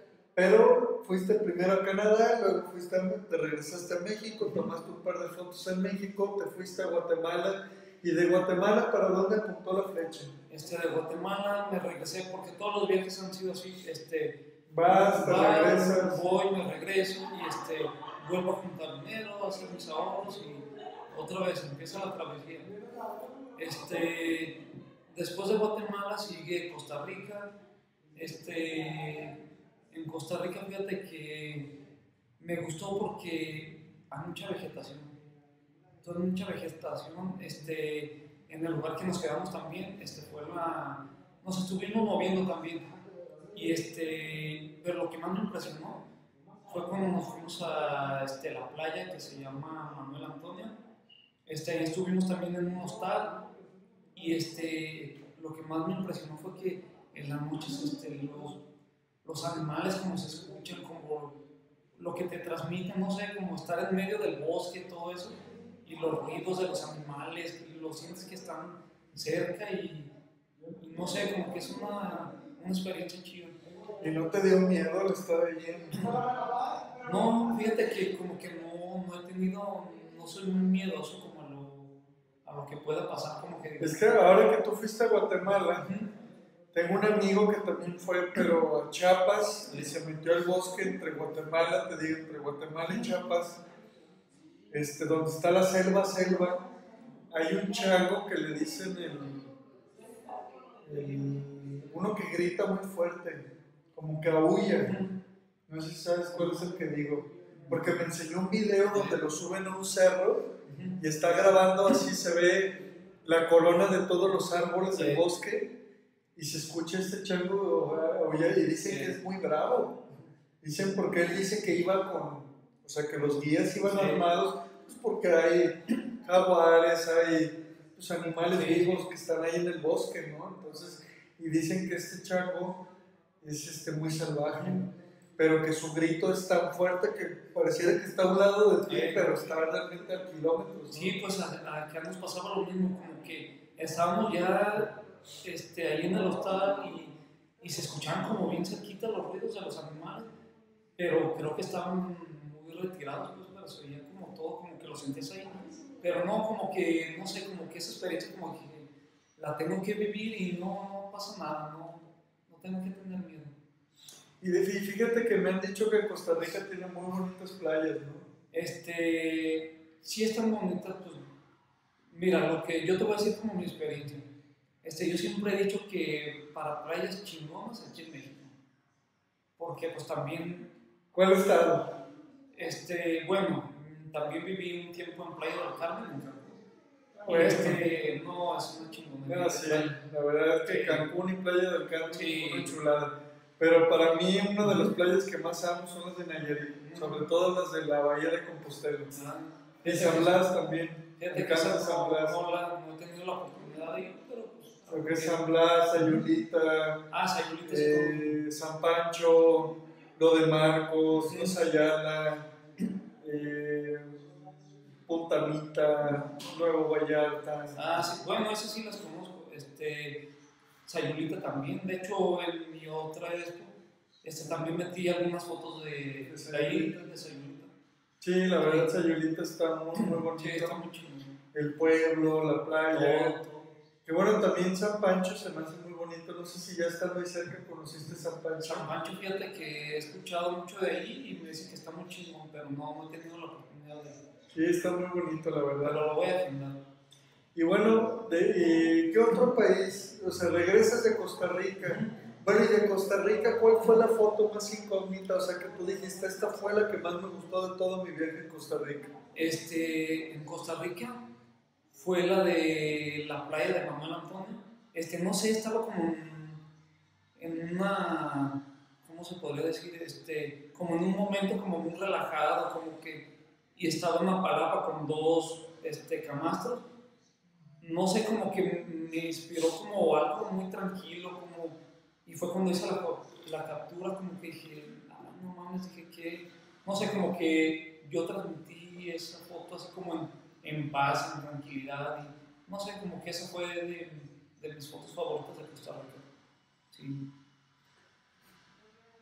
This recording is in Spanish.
pero fuiste primero a Canadá, luego fuiste te regresaste a México, tomaste un par de fotos en México, te fuiste a Guatemala y de Guatemala para dónde apuntó la flecha. Este, de Guatemala me regresé porque todos los viajes han sido así. Este, Vas, te vas, regresas. voy, me regreso y este, vuelvo a juntar dinero, a hacer mis ahorros y otra vez empieza la travesía. Este, después de Guatemala sigue Costa Rica. Este, en Costa Rica, fíjate que me gustó porque hay mucha vegetación. Entonces, mucha vegetación. Este, en el lugar que nos quedamos también, este, fue la, nos estuvimos moviendo también. Y este, pero lo que más me impresionó fue cuando nos fuimos a este, la playa que se llama Manuel Antonio. Este, ahí estuvimos también en un hostal y este, lo que más me impresionó fue que en las noches este, los, los animales como se escuchan, como lo que te transmiten, no sé, como estar en medio del bosque, todo eso, y los ruidos de los animales, y lo sientes que están cerca y, y no sé, como que es una, una experiencia chida. ¿Y no te dio miedo al estar ahí. No, fíjate que como que no, no he tenido, no soy muy miedoso como a lo, a lo que pueda pasar, como que... Es que ahora que tú fuiste a Guatemala, tengo un amigo que también fue, pero a Chiapas, y se metió al bosque entre Guatemala, te digo, entre Guatemala y Chiapas, este, donde está la selva, selva, hay un chango que le dicen el, el- uno que grita muy fuerte, como que aúlla. No sé si sabes cuál es el que digo. Porque me enseñó un video donde lo suben a un cerro y está grabando así, se ve la corona de todos los árboles del Sí. bosque y se escucha este chango aullar y dicen Sí. que es muy bravo. Dicen porque él dice que iba con, o sea, que los guías iban Sí. armados, pues porque hay jaguares, hay pues, animales Sí. vivos que están ahí en el bosque, ¿no? Entonces, y dicen que este chango es este, muy salvaje, pero que su grito es tan fuerte que pareciera que está a un lado de ti, Sí. pero está realmente a kilómetros. ¿no? Sí, pues acá nos pasaba lo mismo, como que estábamos ya este, ahí en el hostal y, y se escuchaban como bien cerquita los ruidos de los animales, pero creo que estaban muy retirados, pues, pero se veía como todo, como que lo sentías ahí. Pero no, como que, no sé, como que esa experiencia como que la tengo que vivir y no, no pasa nada, no, no tengo que tener miedo. Y de- y fíjate que me han dicho que Costa Rica tiene muy bonitas playas, ¿no? Este, sí es tan bonita, pues, mira, lo que yo te voy a decir como mi experiencia. Este, yo siempre he dicho que para playas chingonas aquí en México. Porque pues también, ¿Cuál estado? Este, bueno, también viví un tiempo en Playa del Carmen, en Cancún. Y Bueno. este, no, es una chingonería. Ah, sí, la verdad es que. Cancún y Playa del Carmen Sí. son una chulada. Pero para mí, una de las playas que más amo son las de Nayarit, sobre todo las de la Bahía de Compostela. Ah, Y San Blas también. Fíjate que San no, Blas. no la- no he tenido la oportunidad de ir, pero pues Lo que es San Blas, Sayulita, Ah, Sayulita eh, San Pancho, lo de Marcos, Sí. Los Ayala, Puntamita, Nuevo Vallarta. Ah, sí, bueno, esas sí las conozco. Este, Sayulita también. De hecho, en mi otra expo, este, también metí algunas fotos de, De ahí, Sayulita. de Sayulita. Sí, la verdad, Sayulita está muy, muy bonito. Sí, está muy chido. El pueblo, la playa. Todo. Que bueno, también San Pancho se me hace muy bonito. No sé si ya está muy cerca conociste San Pancho. San Pancho, fíjate que he escuchado mucho de ahí y me dicen que está muy chingón, pero no, no he tenido la oportunidad de Sí, está muy bonito, la verdad. Pero lo voy a agendar. Y bueno, de, eh, ¿qué otro país? O sea, regresas de Costa Rica. Bueno, y de Costa Rica, ¿cuál fue la foto más incógnita? O sea, que tú dijiste, esta fue la que más me gustó de todo mi viaje en Costa Rica. Este, en Costa Rica fue la de la playa de Manuel Antonio. Este, no sé, estaba como en, en una, ¿cómo se podría decir? Este, como en un momento como muy relajado, como que, y estaba una palapa con dos este, camastros. No sé, como que me inspiró como algo muy tranquilo, como, y fue cuando hice la, la captura, como que dije, ah, no mames, dije que, no sé, como que yo transmití esa foto así como en, en paz, en tranquilidad, y no sé, como que esa fue de, de mis fotos favoritas de Costa Rica. Sí,